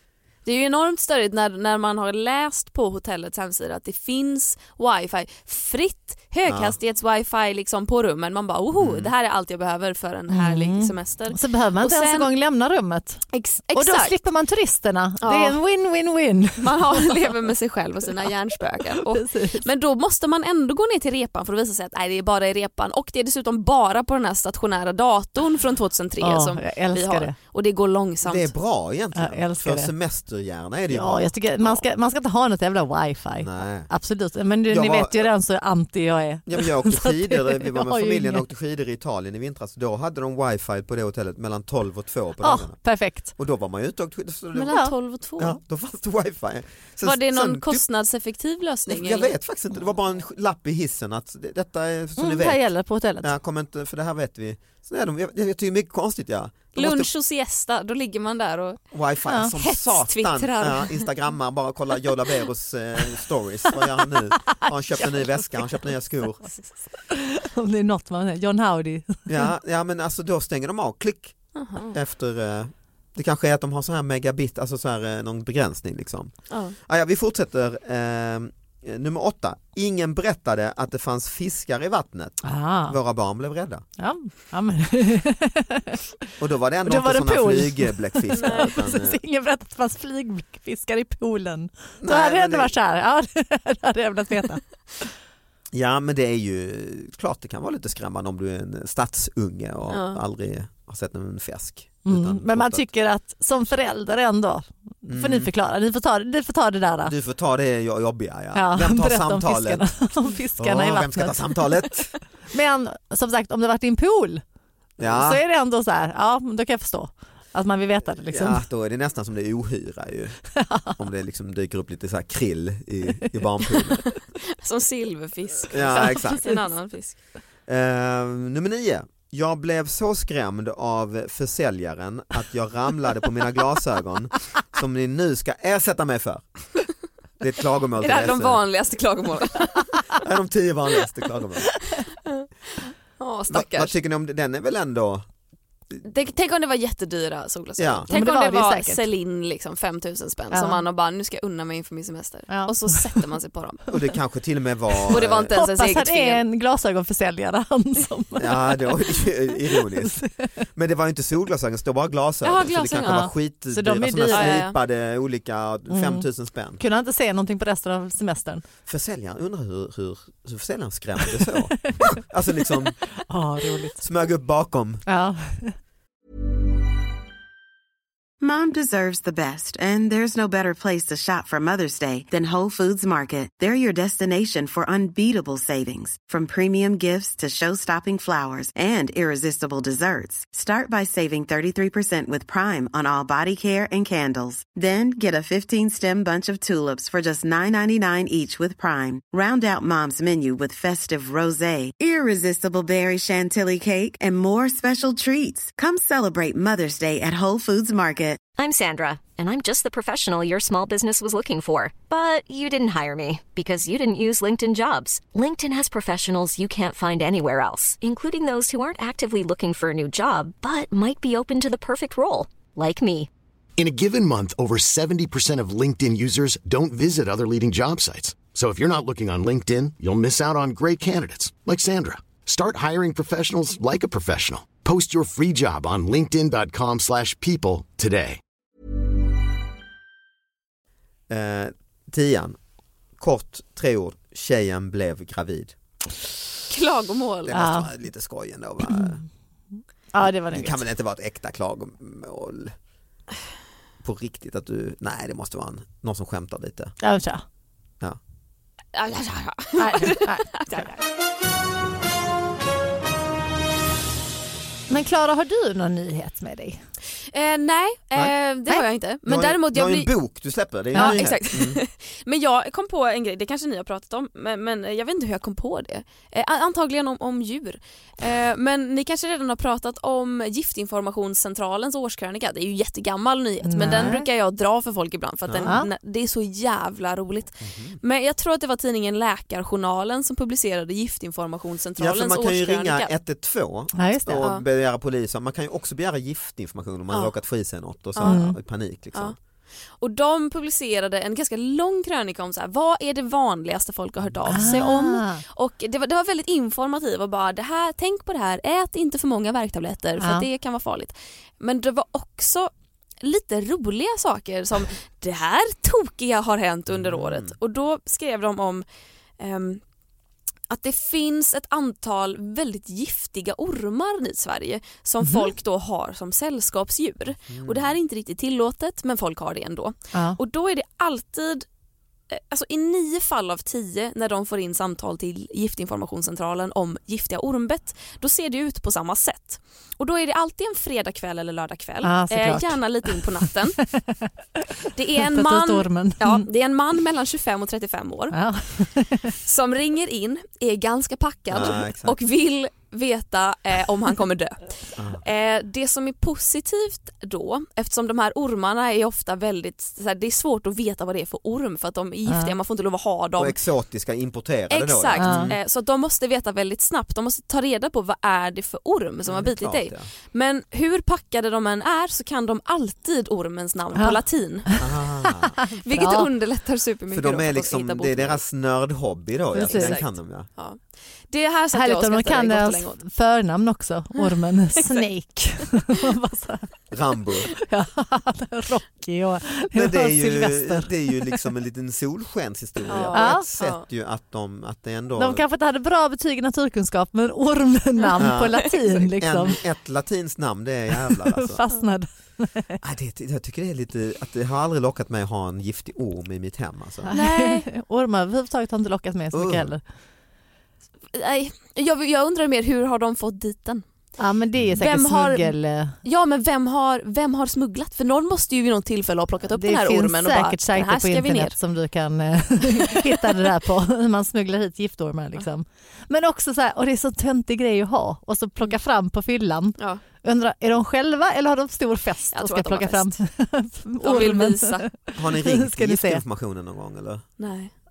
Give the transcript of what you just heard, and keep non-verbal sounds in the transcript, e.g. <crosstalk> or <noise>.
Det är ju enormt störigt när, när man har läst på hotellets hemsida att det finns wifi, fritt höghastighets-wifi liksom på rummen. Man bara oho, Mm. det här är allt jag behöver för en härlig semester. Så behöver man Och inte ens en sen- gång lämna rummet. Ex- Mm. Och då exakt, slipper man turisterna. Ja. Det är en win-win-win. man <laughs> har, lever med sig själv och sina hjärnspöken. Och, men då måste man ändå gå ner till repan för att visa sig att nej, det är bara i repan och det är dessutom bara på den här stationära datorn från 2003 Ja, som jag älskar vi har. det. Och det går långsamt. Det är bra egentligen. Jag älskar För det. semesterhjärna är det ju Ja, bra. jag tycker man ska, man ska inte ha något jävla wifi. Nej. Absolut, men du, Jag ni var- vet ju redan så anti jag är. Ja, <laughs> men jag åkte Så att det- skidor, vi var jag med har ju familjen och inget. åkte skidor i Italien i vintras. Då hade de wifi på det hotellet mellan 12 och 2 på Ah, dagarna. perfekt. Och då var man ju ute och åkte skidor. så det- Mellan 12 och 2. Ja, då fanns det wifi. Sen, Var det någon sen- kostnadseffektiv lösning? Jag eller? vet faktiskt inte, det var bara en sk- lapp i hissen att det- detta är som Mm, det ni här vet. gäller på hotellet. Ja, kom inte, för det här vet vi. Så är de, jag, jag tycker det är mycket konstigt ja. De måste- Lunch och siesta, då ligger man där och Wifi Ja. som satan. Hetstwittrar. Ja, Instagrammar, bara kolla Joe Laberos eh, stories. Vad gör han nu? Har han köpt en ny väska? Har han köpt nya skor? <laughs> Om det är något man John Howdy. Ja, ja men alltså då stänger de av, klick. Mm. Efter, eh, det kanske är att de har så här megabit, alltså så här eh, någon begränsning liksom. ja. Ah, ja, vi fortsätter. Eh, nummer åtta, ingen berättade att det fanns fiskar i vattnet. Ah, Våra barn blev rädda. ja, ja, men. <laughs> Och då var det Och ändå då var det inte sådana pool. flygbläckfiskar. utan, eh, Precis, ingen berättade att det fanns flygfiskar i poolen. <laughs> Då Nej, hade men jag ändå det- varit så här, ja, <laughs> det hade jag velat veta. Ja men det är ju klart det kan vara lite skrämmande om du är en stadsunge och Ja. aldrig har sett en fisk. Mm. Utan Men man trott att- tycker att som förälder ändå, får ni förklara, ni får ta, ni får ta det där. Då. Du får ta det jo- jobbiga. Ja. vem tar berätta samtalet? Om fiskarna, <laughs> om fiskarna i Åh, vattnet. vem ska <laughs> ta samtalet? Men som sagt, om det varit i en pool Ja. så är det ändå så här, ja då kan jag förstå att man vill veta det. Liksom. Ja, då är det nästan som det är ohyra <laughs> ju. Om det liksom dyker upp lite så här krill i, i barnpoolen. Som silverfisk. Ja, exakt. En annan fisk. Eh, nummer nio. Jag blev så skrämd av försäljaren att jag ramlade på mina glasögon som ni nu ska ersätta mig för. Det är ett klagomål Är det här till de SL. <laughs> vanligaste klagomålen? Det är de tio vanligaste klagomålen. Ja, Va, vad <laughs> stackars. tycker ni om det? Den är väl ändå, Tänk- Tänk om det var jättedyra solglasögon. Ja. Tänk Ja, men om det var det det var säkert. Celine liksom 5000 spänn Ja. som man har bara nu ska jag unna mig inför min semester. Ja. Och så sätter man sig <laughs> på dem. och det kanske till och med var... Och det var inte ens ens Hoppas han eget är fel. en glasögonförsäljare <laughs> han som... Ja, det var ju ironiskt. Men det var ju inte solglasögon, det var bara glasögon. Jaha, Så det glasögon. kanske var Ja. skitdyra Så de är sådana dyra. Ja, Mm. ja, ja. slipade olika, 5000 spänn. <laughs> Kunde han inte se någonting på resten av semestern? Försäljaren undrar hur, hur, hur försäljaren skrämde <laughs> så. alltså liksom Ja, roligt. smög upp bakom. Ja. Mom deserves the best, and there's no better place to shop for Mother's Day than Whole Foods Market. They're your destination for unbeatable savings, from premium gifts to show-stopping flowers and irresistible desserts. Start by saving 33% with Prime on all body care and candles. Then get a 15-stem bunch of tulips for just $9.99 each with Prime. Round out Mom's menu with festive rosé, irresistible berry chantilly cake, and more special treats. Come celebrate Mother's Day at Whole Foods Market. I'm Sandra, and I'm just the professional your small business was looking for. But you didn't hire me because you didn't use LinkedIn jobs. LinkedIn has professionals you can't find anywhere else, including those who aren't actively looking for a new job but might be open to the perfect role, like me. In a given month, over 70% of LinkedIn users don't visit other leading job sites. So if you're not looking on LinkedIn, you'll miss out on great candidates like Sandra. Start hiring professionals like a professional. Post your free job on linkedin.com/people slash people today. Eh, tian, kort tre ord, tjejen blev gravid. Klagomål. Det Ja. måste vara lite skoj ändå Mm, va? ja, Ah, det var Det nog kan gött. väl inte vara ett äkta klagomål? På riktigt att du, nej det måste vara en, någon som skämtar lite. Ja, men tja. Ja. <laughs> Nej, nej, nej. Men Klara, har du någon nyhet med dig? Eh, nej, eh, det har jag inte. Du Men har ju- däremot du har jag ju blir... en bok du släpper, det är Ja ju- exakt. Mm. <laughs> men jag kom på en grej, det kanske ni har pratat om, men, men jag vet inte hur jag kom på det. Eh, an- antagligen om, om djur. Eh, men ni kanske redan har pratat om Giftinformationscentralens årskrönika, det är ju jättegammal nyhet men den Nej. brukar jag dra för folk ibland för att Ja. den, det är så jävla roligt. Mhm. Men jag tror att det var tidningen Läkarjournalen som publicerade Ja, Giftinformationscentralens för man kan ju ringa årskrönika. 112 Ja, just det. och Ja. begära polisen. Man kan ju också begära giftinformation om man Ja. råkat få i sig något och så i panik. Liksom. Och de publicerade en ganska lång krönika om så här, vad är det vanligaste folk har hört av Ah. sig Ah. om. Och det var, det var väldigt informativt och bara det här, tänk på det här, ät inte för många värktabletter för Ja. att det kan vara farligt. Men det var också lite roliga saker som det här tokiga har hänt under året och då skrev de om ehm, att det finns ett antal väldigt giftiga ormar i Sverige som folk då har som sällskapsdjur. Och det här är inte riktigt tillåtet men folk har det ändå. Ja. Och då är det alltid, eh, alltså i nio fall av tio när de får in samtal till Giftinformationscentralen om giftiga ormbett, då ser det ut på samma sätt. Och då är det alltid en fredagkväll eller lördagkväll, Eh, Ja, såklart. gärna lite in på natten. Det är en Hämtat ut man ormen. Mm. Ja, det är en man mellan 25 och 35 år Ja. som ringer in, är ganska packad Ja, exakt. och vill veta eh, om han kommer dö. <laughs> Eh, det som är positivt då, eftersom de här ormarna är ofta väldigt, så här, det är svårt att veta vad det är för orm för att de är giftiga, man får inte lov att ha Och dem. exotiska importerade då. Exakt, liksom. eh, så att de måste veta väldigt snabbt, de måste ta reda på vad är det för orm som har bitit klart, dig. ja. Men hur packade de än är så kan de alltid ormens namn Ja. <laughs> på latin. Vilket Bra. underlättar supermycket För då de att är hitta liksom, botemedel. det är deras nördhobby då, ja. Precis. den kan de ja. Ja. Det här satt jag Härligt och om de kan skrattade gott och deras länge åt. förnamn <laughs> också, ormen Snake. <laughs> Bara så här, <laughs> Rambo. ja, Rocky och Men det är, ju, Sylvester. det är ju liksom en liten solskenshistoria Ja. på Ja. ett sätt ju att de, att det ändå De kanske inte hade bra betyg i naturkunskap men ormnamn Ja. på latin liksom. en, ett latinskt namn det är jävlar <laughs> alltså. Fastnade. Nej, det, jag tycker det är lite, att det har aldrig lockat mig att ha en giftig orm i mitt hem alltså. Nej. <laughs> Ormar överhuvudtaget har inte lockat mig så mycket Uh. heller. Nej, jag, jag undrar mer hur har de fått dit den? Ja men det är säkert Vem har- smuggel... eh, Ja men vem har, vem har smugglat? För någon måste ju vid något tillfälle ha plockat upp det den här finns ormen och bara säkert den här sajter på ska vi ner. internet som du kan eh, <laughs> hitta det där på. Hur man smugglar hit giftormar liksom. Men också så här, och det är så töntig grej att ha och så Mm. plocka fram på fyllan. Ja, Undrar, är de själva eller har de stor fest Jag och tror ska att de har plocka fram <laughs> de vill ormen? visa. <laughs> Har ni ringt Ska ni se? giftinformationen någon gång eller? Nej.